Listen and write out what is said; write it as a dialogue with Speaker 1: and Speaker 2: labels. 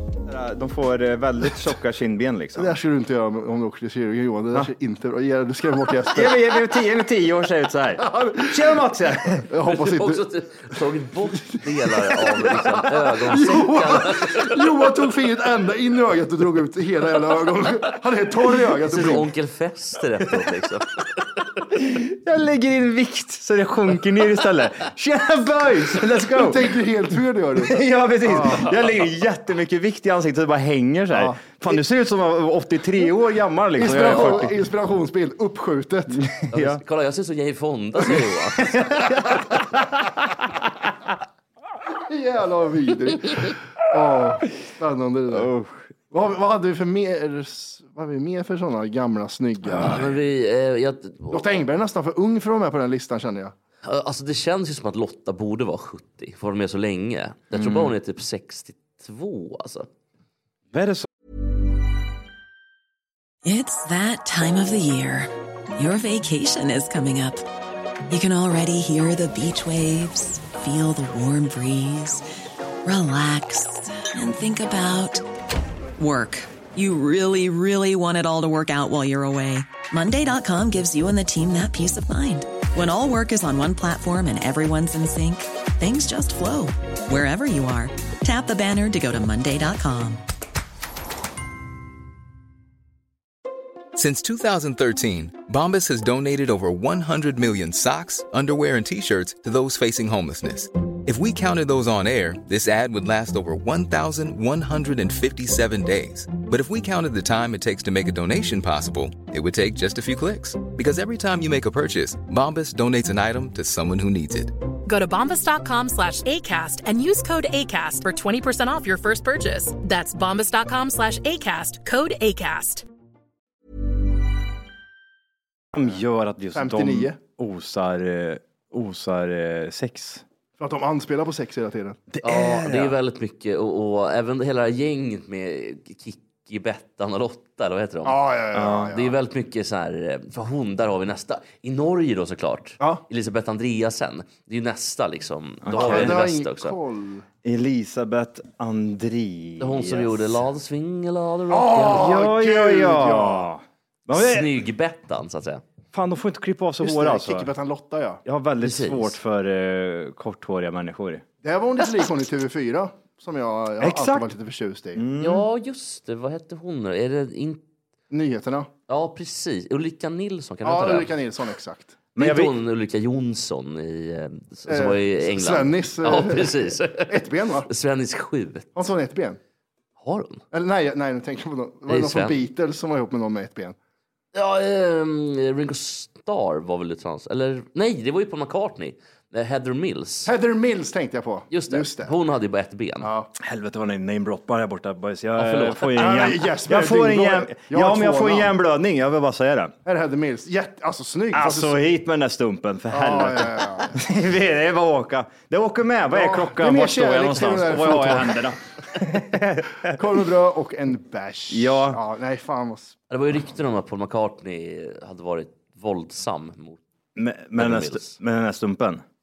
Speaker 1: De får eh, väldigt tjocka kindben liksom.
Speaker 2: Det där ska du inte göra om om du åker till kirurgen Johan. Det där ska inte bra. Ge- Du skrämmer bort
Speaker 1: Ge
Speaker 2: gäster.
Speaker 1: mig- Ge mig tio, ge mig tio år ser ut så här. Tjena Max!
Speaker 2: Jag hoppas
Speaker 3: Du har också
Speaker 2: inte.
Speaker 3: typ tagit bort delar av liksom ögonsäckarna.
Speaker 2: Johan tog fingret ända in i ögat och drog ut hela jävla ögonen. Han är torr i
Speaker 3: Det
Speaker 2: ögat. och
Speaker 3: ser ut som
Speaker 2: blind.
Speaker 3: Onkel Fester efteråt liksom.
Speaker 1: Jag lägger in vikt så det sjunker ner istället. Tjena boys! Let's
Speaker 2: Du
Speaker 1: go!
Speaker 2: tänker helt fel, det gör du.
Speaker 1: Ja precis. Jag lägger jättemycket vikt i ansiktet och bara hänger så här.
Speaker 2: Ja.
Speaker 1: Fan du ser ut som att vara 83 år gammal liksom. Jag är
Speaker 2: Inspiration,
Speaker 1: 40.
Speaker 2: inspirationsbild, uppskjutet.
Speaker 3: Ja. Alltså, Kolla, jag ser ut som Jane Fonda säger Johan.
Speaker 2: Jävlar vad vidrigt. Ja, spännande det där. Vad, har vi- vad hade vi för mer, vad hade vi mer för sådana gamla snygga?
Speaker 3: Men vi, eh, jag,
Speaker 2: Lotta Engberg är nästan för ung för att vara med på den listan känner jag.
Speaker 3: alltså det känns ju som att Lotta borde vara 70, för hon är så länge. Jag
Speaker 2: Mm.
Speaker 3: tror bara hon är typ 62 alltså.
Speaker 1: Vad är det så?
Speaker 4: It's that time of the year. Your vacation is coming up. You can already hear the beach waves, feel the warm breeze, relax, and think about work. You really, really want it all to work out while you're away. Monday.com gives you and the team that peace of mind. When all work is on one platform and everyone's in sync, things just flow wherever you are. Tap the banner to go to Monday.com.
Speaker 5: Since 2013, Bombas has donated over 100 million socks, underwear, and t shirts to those facing homelessness. If we counted those on air, this ad would last over 1,157 days. But if we counted the time it takes to make a donation possible, it would take just a few clicks. Because every time you make a purchase, Bombas donates an item to someone who needs it.
Speaker 6: Go to bombas.com slash ACAST and use code ACAST for 20% off your first purchase. That's bombas.com slash ACAST, code ACAST.
Speaker 1: som gör att just
Speaker 2: 59.
Speaker 1: de osar, eh, osar eh, sex?
Speaker 2: För att de anspelar på sex hela tiden.
Speaker 3: Ja, det är väldigt mycket och, och även hela det här gänget med Kikki, Bettan och Lotta, eller vad heter de?
Speaker 2: Ja, ja, ja.
Speaker 3: Det är väldigt mycket så här, eh, för hon, där har vi nästa. I Norge då såklart,
Speaker 2: Ja.
Speaker 3: Elisabeth Andreasen, det är ju nästa liksom. Då
Speaker 2: ja.
Speaker 3: har vi
Speaker 2: det
Speaker 3: en
Speaker 2: har jag
Speaker 3: väst
Speaker 2: ingen
Speaker 3: också.
Speaker 2: koll.
Speaker 1: Elisabeth Andri.
Speaker 3: Det är hon som gjorde Ladsving, Lad och
Speaker 2: Åh,
Speaker 1: Ja, ja,
Speaker 2: gud,
Speaker 1: ja. Men det-
Speaker 3: Snygg-Bettan så att säga.
Speaker 1: Fan, de får inte klippa av sig
Speaker 2: Just
Speaker 1: hår
Speaker 2: det,
Speaker 1: alltså.
Speaker 2: Kickebettan Lotta ja.
Speaker 1: Jag har väldigt
Speaker 3: Precis.
Speaker 1: svårt för eh, korthåriga människor.
Speaker 2: Där var hon lite lik hon i TV4. Som jag, jag har alltid
Speaker 1: Exakt.
Speaker 2: varit lite förtjust i.
Speaker 3: Ja, just det. Vad hette hon nu? Är det in...
Speaker 2: Nyheterna.
Speaker 3: Ja, precis. Ulrika Nilsson, kan du
Speaker 2: Ja,
Speaker 3: heta
Speaker 2: Ulrika
Speaker 3: det?
Speaker 2: Nilsson exakt.
Speaker 3: Men
Speaker 1: jag
Speaker 3: inte
Speaker 1: vet-
Speaker 3: hon Ulrika Jonsson i, eh, som
Speaker 2: Eh,
Speaker 3: var i England?
Speaker 2: Svennis, eh,
Speaker 3: Ja, precis.
Speaker 2: Ett ben va?
Speaker 3: Svennis 7.
Speaker 2: Har inte hon ett ben?
Speaker 3: Har hon?
Speaker 2: Eller nej, nej, nu tänker jag på någon. Var
Speaker 3: Nej,
Speaker 2: det någon från
Speaker 3: Sven.
Speaker 2: Beatles som var ihop med någon med ett ben?
Speaker 3: Ja, ehm, Ringo Starr var väl lite trans? Eller nej, det var ju Paul McCartney. Nej, Heather Mills.
Speaker 2: Heather Mills tänkte jag på.
Speaker 3: Just det. Hon hade ju bara ett ben.
Speaker 1: Helvete vad ni namedroppar här borta boys. Jag
Speaker 3: Ja, förlåt.
Speaker 1: eh, får ju
Speaker 2: Ah,
Speaker 3: Ja,
Speaker 1: en
Speaker 3: men
Speaker 1: jäm...
Speaker 2: Jesper,
Speaker 1: Jag får en
Speaker 2: din
Speaker 1: jäm...
Speaker 2: bror- jag har
Speaker 1: Ja, men jag
Speaker 2: två
Speaker 1: får en
Speaker 2: namn.
Speaker 1: hjärnblödning. Jag vill bara säga det.
Speaker 2: Här är Heather Mills. Jätte, alltså snygg. fast
Speaker 1: Alltså
Speaker 2: det-
Speaker 1: hit med den där stumpen, för
Speaker 2: ja,
Speaker 1: helvete.
Speaker 2: ja, ja.
Speaker 1: det är bara att åka. Det åker med. Vad
Speaker 2: Ja,
Speaker 1: är
Speaker 2: det är
Speaker 1: klockan?
Speaker 2: mer
Speaker 1: Var står jag
Speaker 2: kärlek
Speaker 1: någonstans?
Speaker 2: till
Speaker 1: Och
Speaker 2: den
Speaker 1: vad
Speaker 2: där
Speaker 1: har jag i
Speaker 2: foton.
Speaker 1: händerna?
Speaker 2: Korv med bröd och en bärs.
Speaker 1: Ja.
Speaker 2: Nej, fan vad... s-
Speaker 3: Det var ju rykten om att Paul McCartney hade varit våldsam mot...
Speaker 1: Med, med, den här
Speaker 3: Mills.
Speaker 1: stu- med den här stumpen?